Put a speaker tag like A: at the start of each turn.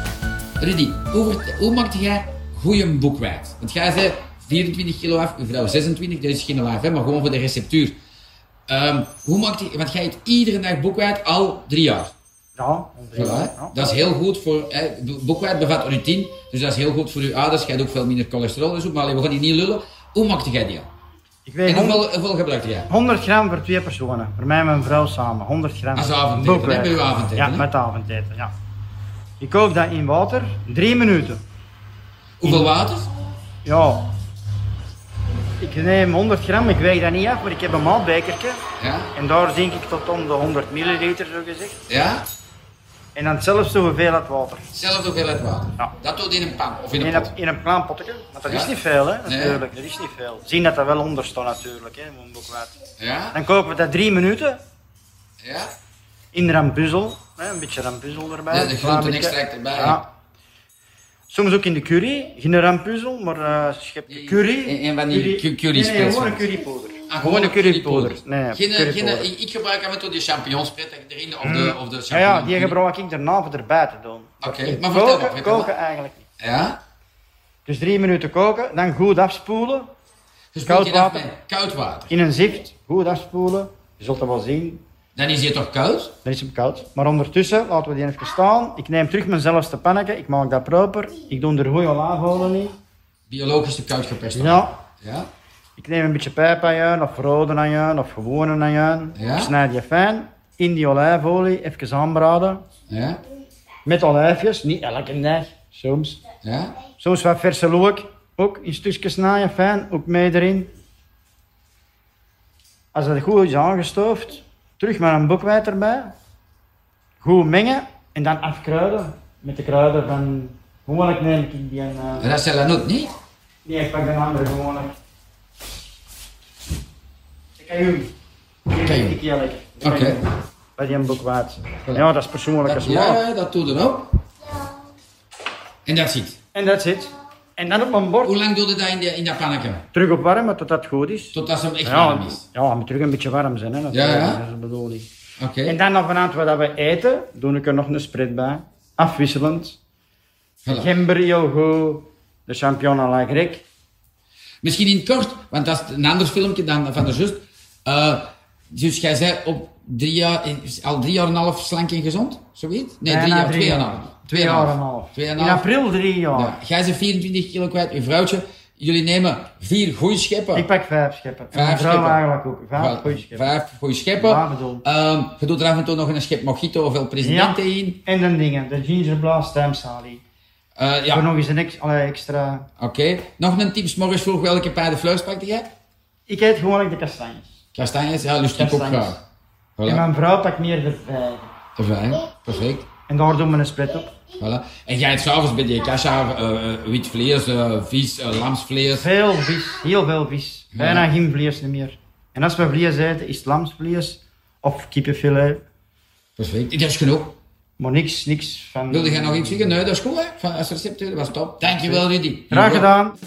A: Rudy, hoe, wordt- hoe maak jij goede boekwijd? Want jij zei 24 kilo af, uw vrouw 26, dus is geen laaf, hè, maar gewoon voor de receptuur. Ehm, hoe maakt die, want jij eet iedere dag boekwijd al drie jaar.
B: Ja, ongeveer.
A: Voilà, hè.
B: ja.
A: Dat is heel goed voor, hè, bo- boekwijd bevat routine, dus dat is heel goed voor uw ouders. Jij hebt ook veel minder cholesterol en zo, maar allee, we gaan die niet lullen. Hoe maakte jij die al?
B: Ik
A: En
B: weeg hon-
A: hoeveel, hoeveel gebruikte jij?
B: 100 gram voor twee personen. Voor mij en mijn vrouw samen. 100 gram.
A: Als avondeten, hè?
B: Boekwerk.
A: Bij uw avondeten,
B: Ja,
A: hè?
B: met avondeten, ja. Je kookt dat in water. 3 minuten.
A: Hoeveel water?
B: Ja. Ik neem 100 gram, ik weeg dat niet af, maar ik heb een maatbekertje.
A: Ja?
B: En daar zink ik tot om de 100 milliliter, zo gezegd.
A: Ja?
B: En dan zelfs zo hoeveelheid water.
A: Zelfde hoeveelheid water.
B: Ja.
A: Dat doet in een pan of in
B: In
A: een
B: een,
A: pot.
B: in een klein potje. Want dat
A: Ja.
B: is niet veel, hè?
A: Nee.
B: Natuurlijk, dat is niet veel. Zien dat dat wel onder staat, natuurlijk, hè? moet ook wat.
A: Ja?
B: Dan koken we dat 3 minuten.
A: Ja?
B: in rambuzel, hè, een beetje rambuzel erbij.
A: Ja, de
B: Een
A: groenten
B: beetje-
A: extract erbij, ja.
B: Ja. Soms ook in de curry, geen rambuzel, maar eh schep
A: Nee,
B: de curry.
A: en- en van die cu- curry
B: Nee, nee,
A: specials.
B: gewoon een currypoeder.
A: Ah,
B: gewoon een currypoeder. Nee,
A: Geen,
B: currypoeder. Hmm.
A: geen, ik- ik gebruik af en toe die champignonspret dat je erin of de, of de champignon.
B: ja, ja, die gebruik ik daarna voor erbij te doen.
A: Oké,
B: Ik
A: maar vertel maar,
B: koken,
A: vertel maar.
B: koken eigenlijk niet.
A: Ja?
B: Dus drie minuten koken, dan goed afspoelen.
A: Dus
B: Koud
A: moet je dat
B: water.
A: met koud water.
B: In een zift, goed afspoelen. Je zult dat wel zien,
A: Dan is die toch koud?
B: dan is hem koud. Maar ondertussen laten we die even staan. Ik neem terug mijn zelfste pannetje, ik maak dat proper. Ik doe er goede olijfolie in.
A: Biologisch te koud geperst. Ja.
B: Ja,
A: ja?
B: Ik neem een beetje pijpajuin of rode ajuin of gewone ajuin.
A: Ja?
B: Ik snijd je fijn in die olijfolie, even aanbraden.
A: Ja?
B: Met olijfjes, niet elke dag, soms.
A: Ja?
B: Soms wat verse look, ook in stukjes snijden, fijn, ook mee erin. Als dat goed is aangestoofd, terug maar een boekwijd erbij. Goed mengen en dan afkruiden met de kruiden van... Gewoonlijk neem ik die een... eh,
A: En dat zijn dan ook niet?
B: Nee, ik pak de andere gewoon. De Cajun.
A: Cajun.
B: Ik eerlijk.
A: Oké.
B: Bij die een boek waard. Ja, dat is persoonlijke smaak.
A: Ja, dat doet erop. En dat zit.
B: En dat zit. En dan op mijn
A: Hoe
B: bord.
A: lang doe je dat in, die, in dat pannetje?
B: Terug opwarmen totdat het goed is.
A: Totdat ze hem echt
B: Ja,
A: warm is.
B: ja, moet terug een beetje warm zijn. Hè, natuurlijk.
A: Ja, ja.
B: Dat is de bedoeling.
A: Oké.
B: En dan vanavond wat we eten, doe ik er nog een spread bij. Afwisselend.
A: Voilà.
B: Gember heel goed. De champignon à la grecque.
A: Misschien in het kort, want dat is een ander filmpje dan van de zus. Eh, dus jij zei op drie jaar, in- al drie jaar en een half slank en gezond? Zoiets? Nee,
B: Bijna
A: drie jaar,
B: drie
A: twee jaar en
B: jaar.
A: een half.
B: Twee jaar en een half.
A: Twee jaar en
B: In
A: een half.
B: april drie jaar.
A: Ja, jij bent 24 kilo kwijt, uw vrouwtje. Jullie nemen vier goeie scheppen.
B: Ik pak vijf scheppen. En
A: Vijf
B: mijn vrouw
A: scheppen.
B: eigenlijk ook. Vijf
A: Wel,
B: goede scheppen.
A: Vijf goeie scheppen.
B: Ja, bedoel.
A: Ehm, je doet er af en toe nog een schep mojito of veel presidenten in.
B: En dan dingen, de ginger blast stemsalie.
A: Eh,
B: Voor
A: ja,
B: nog eens een ex- allee, extra.
A: oké. Nog een tip, 's morgens vroeg welke paarden vleugels pakte jij?
B: Ik eet gewoon de kastanjes.
A: Kastanjes, ja, lust ik ook
B: Kastanjes.
A: graag.
B: En
A: Voilà,
B: mijn vrouw pakt meer de vijgen.
A: fijn, perfect.
B: En daar doen we een split op.
A: Voilà. En jij hebt s'avonds bij die kasha eh, eh, wit vlees, eh, vis, eh, lamsvlees.
B: Veel vis, heel veel vis. Bijna geen vlees meer. En als we vlees eten, is het lamsvlees of kippenfilet.
A: Perfect. Dat is genoeg.
B: Maar niks, niks van...
A: Wilde jij nog iets zeggen? Nee, dat is goed hè. Van, als recept, dat was top. Dankjewel Rudy.
B: Graag gedaan.